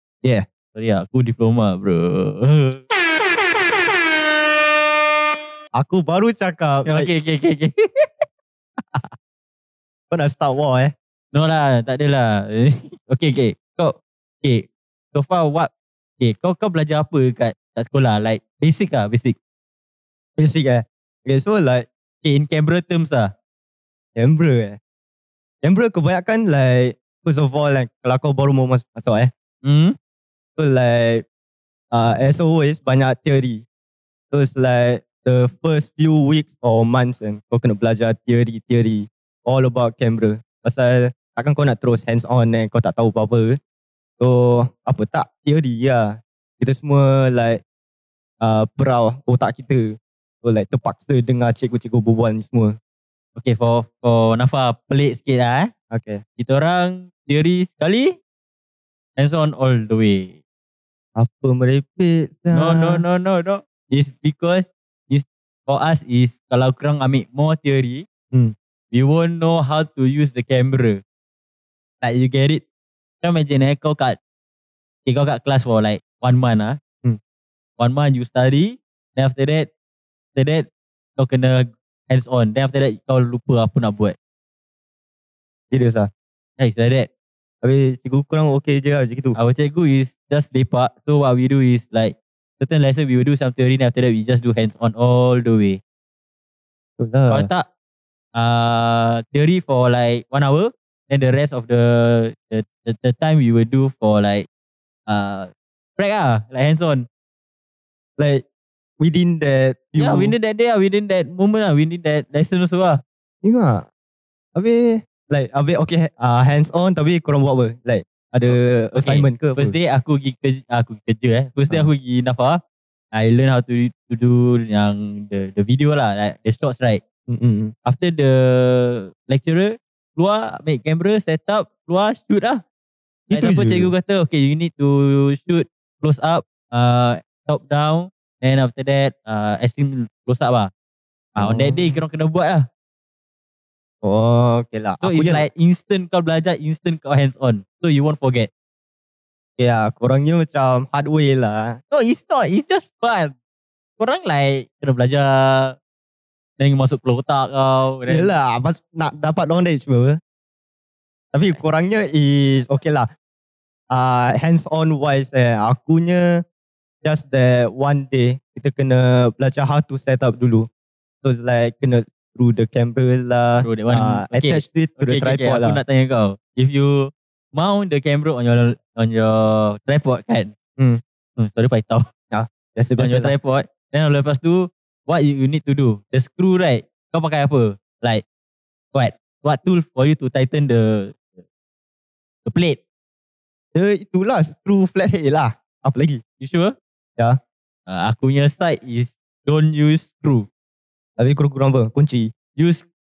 Yeah. Sorry ah, aku diploma bro. Aku baru cakap, like, Ya, okay, okay, okay, okay. kau nak start war eh. No lah, tak adalah. okay, okay. Kau, okay. So far, what, okay, kau kau belajar apa kat, kat sekolah? Like, basic lah, basic. Basic eh. Okay, so like, Okay, in Canberra terms lah. Canberra eh. Canberra kebanyakan like, first of all, like, kalau kau baru mau masuk masuk eh. Hmm? So like, uh, as always, banyak teori. So it's like, the first few weeks or months and kau kena belajar teori-teori all about Canberra. Pasal takkan kau nak terus hands on and kau tak tahu apa-apa. So apa tak teori ya. Kita semua like uh, perau otak kita. So like terpaksa dengar cikgu-cikgu berbual ni semua. Okay, for for Nafa, pelik sikit lah eh. Okay. Kita orang, teori sekali, hands on all the way. Apa merepek? Ah. No, no, no, no, no. It's because, it's, for us is, kalau korang ambil more theory, Hmm. we won't know how to use the camera. Like, you get it? Kau imagine eh, kau kat, okay, kau kat class for like one month ah. Hmm. One month you study, then after that, after that, kau kena hands on. Then after that, kau lupa apa nak buat. Serius lah. Hey, it's like that. Habis cikgu korang okay je lah macam gitu. Our cikgu is just lepak. So what we do is like, certain lesson we will do some theory, then after that we just do hands on all the way. Betul lah. Kalau tak uh, Theory for like One hour Then the rest of the The, the, the time we will do for like uh, Track lah Like hands on Like within that few Yeah within that day lah Within that moment lah Within that lesson also lah Ingat. Habis like habis okay uh, hands on tapi korang buat apa? Like ada okay. assignment ke First apa? day aku pergi kerja Aku pergi kerja eh First day aku pergi NAFA I learn how to to do yang the the video lah like the shots right. Mm-mm. Hmm. After the lecturer keluar make camera set up keluar shoot lah. Itu Itu Ataupun je. cikgu kata okay you need to shoot close up, uh, top down and after that uh, extreme close up lah. Uh, On that day kena kena buat lah. Oh, okay lah. So aku je, it's like instant kau belajar, instant kau hands on. So you won't forget. okay lah. Korangnya macam hard way lah. No it's not, it's just fun. Korang like kena belajar Then masuk keluar otak kau then- Yelah, pas, nak dapat knowledge apa. Tapi korangnya is okay lah. uh, hands on wise eh, akunya just that one day kita kena belajar how to set up dulu. So it's like kena through the camera lah, Bro, Ah, that one. uh, okay. attach it to the tripod Aku lah. nak tanya kau. If you mount the camera on your on your tripod kan. Hmm. Hmm, sorry paitau. On Biasa-biasa your lah. tripod. Then lepas tu what you, you need to do? The screw right. Kau pakai apa? Like what? What tool for you to tighten the the plate? Dia Eh, itulah screw flathead lah. Apa lagi? You sure? Ya. Uh, aku punya side is don't use screw. Tapi kurang-kurang apa? Kunci. Use